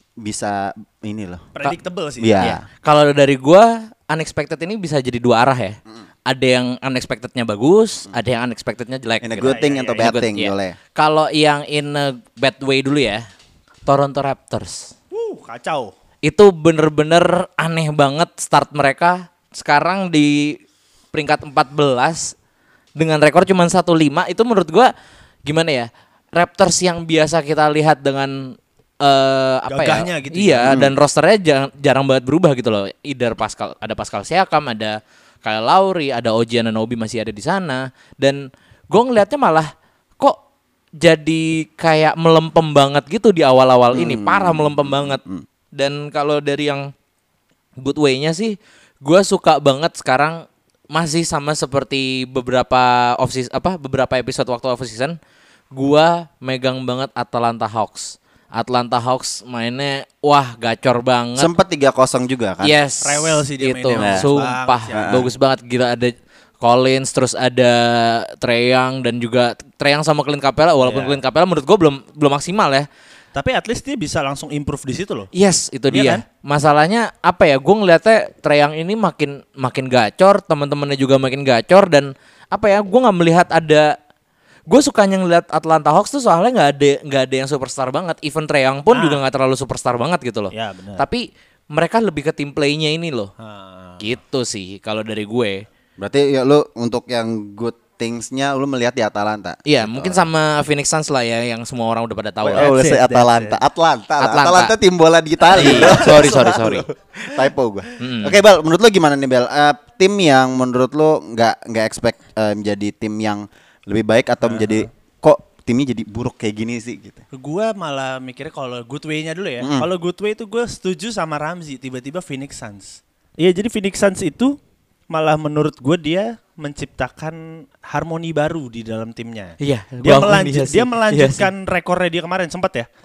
bisa ini loh Predictable sih. Iya. Iya. Kalau dari gua unexpected ini bisa jadi dua arah ya. Ada yang unexpectednya bagus, ada yang unexpectednya jelek. in a gitu. good thing Iya, iya, In and a a bad good- thing iya. boleh Kalau yang in a bad way dulu ya, Toronto Raptors Wuh, kacau. itu bener-bener aneh banget start mereka sekarang di peringkat 14 dengan rekor cuma 1-5 itu menurut gua gimana ya Raptors yang biasa kita lihat dengan eh apa Gagahnya ya gitu iya dan rosternya jarang, jarang banget berubah gitu loh either Pascal ada Pascal Siakam ada Kyle Lowry ada OG Ananobi masih ada di sana dan gue ngelihatnya malah kok jadi kayak melempem banget gitu di awal-awal ini parah melempem banget dan kalau dari yang good way-nya sih gue suka banget sekarang masih sama seperti beberapa off season, apa beberapa episode waktu off season gue megang banget Atlanta Hawks Atlanta Hawks mainnya wah gacor banget. Iya. Sempat 3-0 juga kan? Yes. Rewel sih dia itu. mainnya, bagus Sumpah banget sih. bagus banget gila ada Collins terus ada Treyang dan juga Treyang sama Clint Capela walaupun Iya. Clint Capela menurut gue belum belum maksimal ya. Tapi at least dia bisa langsung improve di situ loh. Yes, itu Iya dia. kan? Masalahnya apa ya? Gue ngeliatnya Treyang ini makin makin gacor, teman-temannya juga makin gacor dan apa ya? Gue nggak melihat ada. Gue sukanya ngeliat Atlanta Hawks tuh soalnya nggak ada nggak ada yang superstar banget. Even Treyang Ah. pun juga nggak terlalu superstar banget gitu loh. Ya, benar. Tapi mereka lebih ke tim playnya ini loh. Ah. Gitu sih kalau dari gue. Berarti ya lu untuk yang good things-nya lu melihat di Atalanta. Iya, mungkin sama Phoenix Suns lah ya yang semua orang udah pada tahu. ya. Oh, lah. oh, That's it, say that's Atalanta. Atlanta. lah. Atlanta. Atalanta tim bola di Itali. Iya, sorry, sorry, sorry. Typo gua. Oke, Bal, menurut lo gimana nih, Bal? Eh, tim yang menurut lo nggak nggak expect eh, menjadi tim yang lebih baik atau menjadi kok timnya jadi buruk kayak gini sih gitu. Gua malah mikirnya kalau good way-nya dulu ya. Kalau good way itu gue setuju sama Ramzi tiba-tiba Phoenix Suns. Iya, jadi Phoenix Suns itu malah menurut gue dia menciptakan harmoni baru di dalam timnya. Iya, Dia gua akui melanjut dia sih. dia Iya melanjutkan rekornya dia kemarin sempat ya.